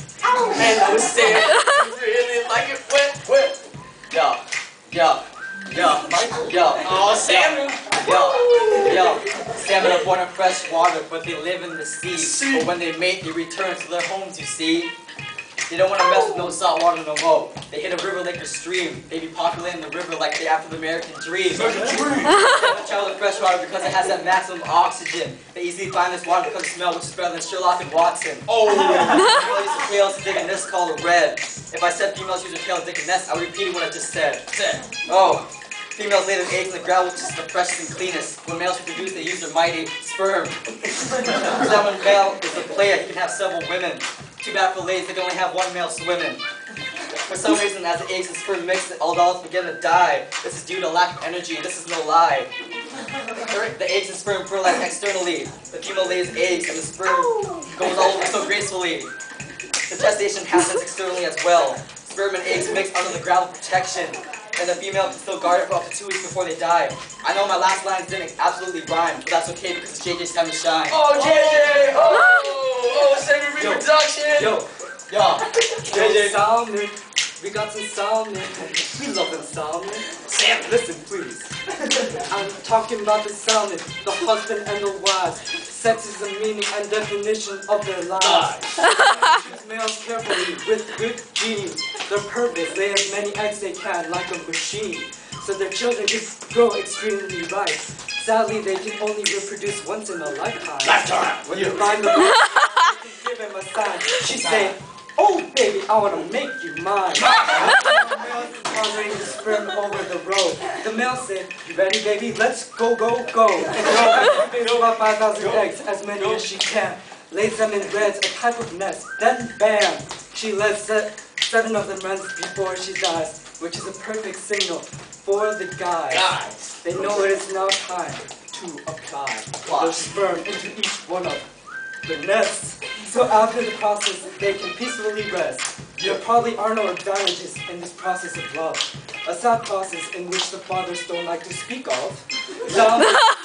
Man, I was saying, you really like it wet, wet. Yo, yo, yo, yo. Oh, salmon. Yo, yo, salmon are born in fresh water, but they live in the sea. Sea. But when they mate, they return to their homes, you see. They don't want to mess with no salt water no more. They hit a river, lake, or stream. They be populating the river like the the American dream. Salmon travel in fresh water because it has that maximum oxygen. They easily find this water because of smell, which is better than Sherlock and Watson. Oh, Females use tails to dig a nest called a redd. If I said females use their tails to dig a nest, I would repeat what I just said. Oh, females lay their eggs in the ground, which is the freshest and cleanest. When males reproduce, they use their mighty sperm. Salmon male is a player, he can have several women. Too bad for ladies, they can only have one male swimming. For some reason, as the eggs and sperm mix, all dolls begin to die. This is due to lack of energy. This is no lie. The eggs and sperm fertilize externally. The female lays eggs and the sperm goes all over so gracefully. The gestation happens externally as well. Sperm and eggs mix under the ground for protection, and the female can still guard it for up to two weeks before they die. I know my last lines didn't absolutely rhyme, but that's okay because it's JJ's time to shine. Oh, JJ! Oh, oh, salmon Yo. reproduction! Yo, yo, JJ salmon, we got some salmon. We love the salmon. Salmon! Listen, please. I'm talking about the salmon, the husband and the wives. Sex is the meaning and definition of their lives. Choose males carefully with good genes. Their purpose, lay as many eggs they can like a machine. So their children can grow extremely right. Sadly, they can only reproduce once in a lifetime. Lifetime! When you find the can give him a sign. She say, Oh baby, I wanna make you mine. the male is pondering the sperm over the road. The male said, You ready, baby? Let's go, go, go. And go, throw about 5,000 eggs, as many as she can. Lays them in redds, a type of nest. Then bam, she lets se- seven of them runs before she dies, which is a perfect signal for the guys. Guys! They know it is now time to apply their sperm into each one of the nests. So after the process, they can peacefully rest. There probably are no advantages in this process of love. A sad process in which the fathers don't like to speak of. Some,